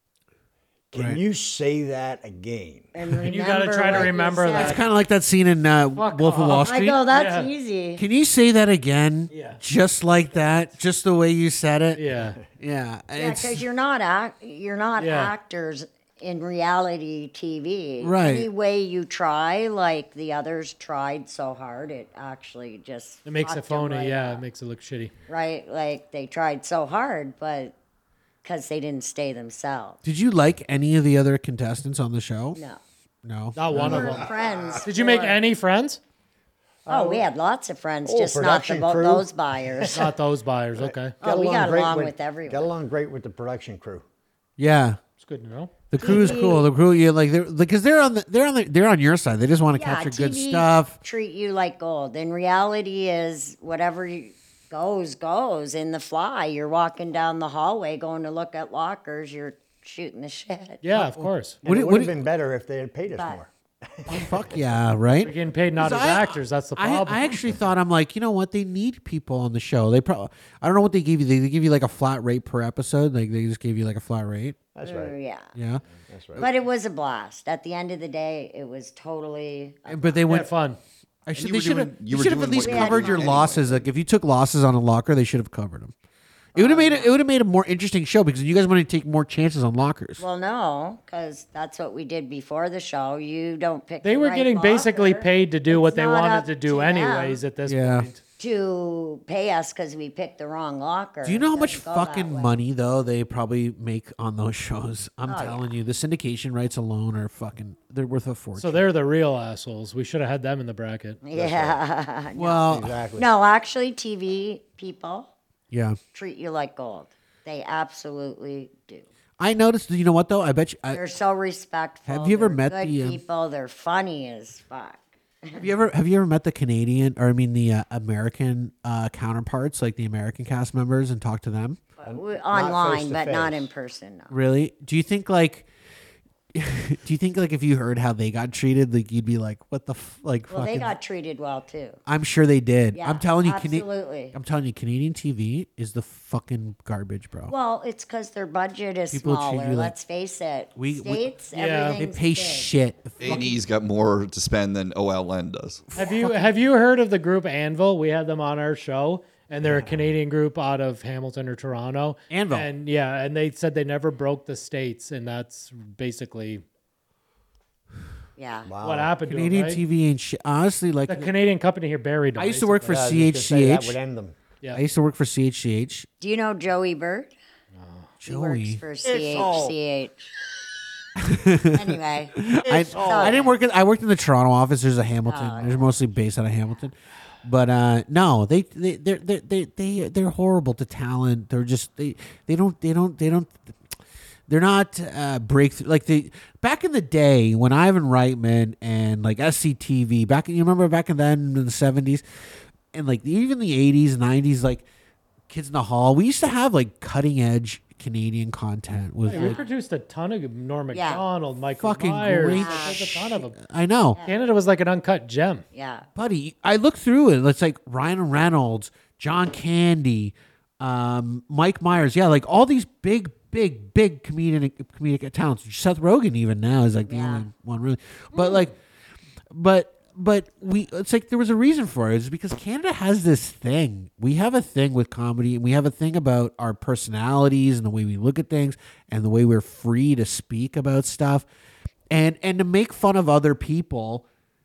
Can Right. you say that again? And you gotta try to remember it's that. kind of like that scene in uh, Fuck Wolf of Wall off. I Street. go, that's easy. Can you say that again? Yeah. Just like that, just the way you said it. Yeah. Yeah. Yeah, it's- because you're not act, you're not Yeah. actors in reality TV. Right. Any way you try, like the others tried so hard, it actually just It makes it fucked 'em phony. right yeah, up, it makes it look shitty. right. Like they tried so hard, but because they didn't stay themselves. Did you like any of the other contestants on the show? No. No. Not one of We were them. friends Did you make for- any friends? Oh, we had lots of friends, Oh, just not the, production bo- crew. those buyers. Not those buyers. Okay. Oh, we got great along with everyone. Got along great with the production crew. Yeah. It's good to know. The crew is TV. cool. The crew, yeah, like they're because they're on the they're on the they're on your side. They just want to Yeah, capture good TV stuff. Treat you like gold. And reality is whatever you- goes goes. In the fly, you're walking down the hallway going to look at lockers. You're shooting the shit. Yeah, of course. And it would have been better if they had paid us But- more. Fuck yeah, right? We're getting paid not So as I- actors. That's the I, problem. I actually thought I'm like, you know what? They need people on the show. They probably I don't know what they give you. They, they give you like a flat rate per episode. Like they just give you like a flat rate. That's Oh, right. yeah. Yeah. That's right. But it was a blast. At the end of the day, it was totally. And- But they We went had fun. I should. you They were should doing- have. you You were should have doing at least what you covered could your anyway. losses. Like if you took losses on a locker, they should have covered them. It would have made it. It would have made a more interesting show because you guys wanted to take more chances on lockers. Well, no, because that's what we did before the show. You don't pick. They the were right getting basically locker paid to do It's what they not wanted up to to do, them. anyways. At this Yeah. point, to pay us because we picked the wrong locker. Do you know how It much doesn't go that fucking way. money though they probably make on those shows? I'm Oh, telling you, the syndication rights alone are fucking. They're worth a fortune. so they're the real assholes. We should have had them in the bracket. Yeah. well, Exactly. no, actually, TV people yeah. treat you like gold. They absolutely do. I noticed. You know what though? I bet you. I, They're so respectful. Uh, Have you ever They're met good the, um, people? They're funny as fuck. have you ever have you ever met the Canadian or I mean the uh, American uh, counterparts, like the American cast members, and talked to them? We- Online, face to but not face. in person. No. Really? Do you think like do you think like if you heard how they got treated, like you'd be like, what the f-? like? Well, they fucking- got treated well too. I'm sure they did. Yeah, I'm telling you, absolutely. I'm telling you, Canadian TV is the fucking garbage, bro. Well, it's because their budget is People treat smaller. you like- Let's face it. We- we- States, Yeah. they everything's pay big. shit. AD's got more to spend than OLN does. Have you have you heard of the group Anvil? We had them on our show, and they're a Canadian group out of Hamilton or Toronto. Anvil. and yeah, and they said they never broke the states, and that's basically Yeah. what happened. Uh, Canadian to them, right? TV ain't shit. Honestly, like The Canadian company here buried. Them, I used to work for basically. I was just gonna say That CHCH. would end them. I used to work for CHCH. Do you know Joey Bird? Works Joey, for all- CHCH. anyway, I, I didn't work. In, I worked in the Toronto office. There's a Hamilton. Oh, There's mostly based out of Hamilton, but uh, no, they they they're, they they they they're horrible to talent. They're just they they don't they don't they don't. They're not uh, breakthrough like they back in the day when Ivan Reitman and like SCTV back. You remember back in then in the seventies, and like even the eighties, nineties, like Kids in the Hall. We used to have like cutting edge Canadian content with Hey, we like, produced a ton of Norm Yeah. Macdonald, Michael fucking Myers. great. like, there's a ton of 'em. I know. Canada was like an uncut gem. yeah. buddy, I looked through it. It's like Ryan Reynolds, John Candy, um, Mike Myers. Yeah, like all these big big, big comedic comedic talents. Seth Rogen even now is like the only one really. But like, but but we it's like there was a reason for it. It's because Canada has this thing. We have a thing with comedy, and we have a thing about our personalities and the way we look at things, and the way we're free to speak about stuff, and and to make fun of other people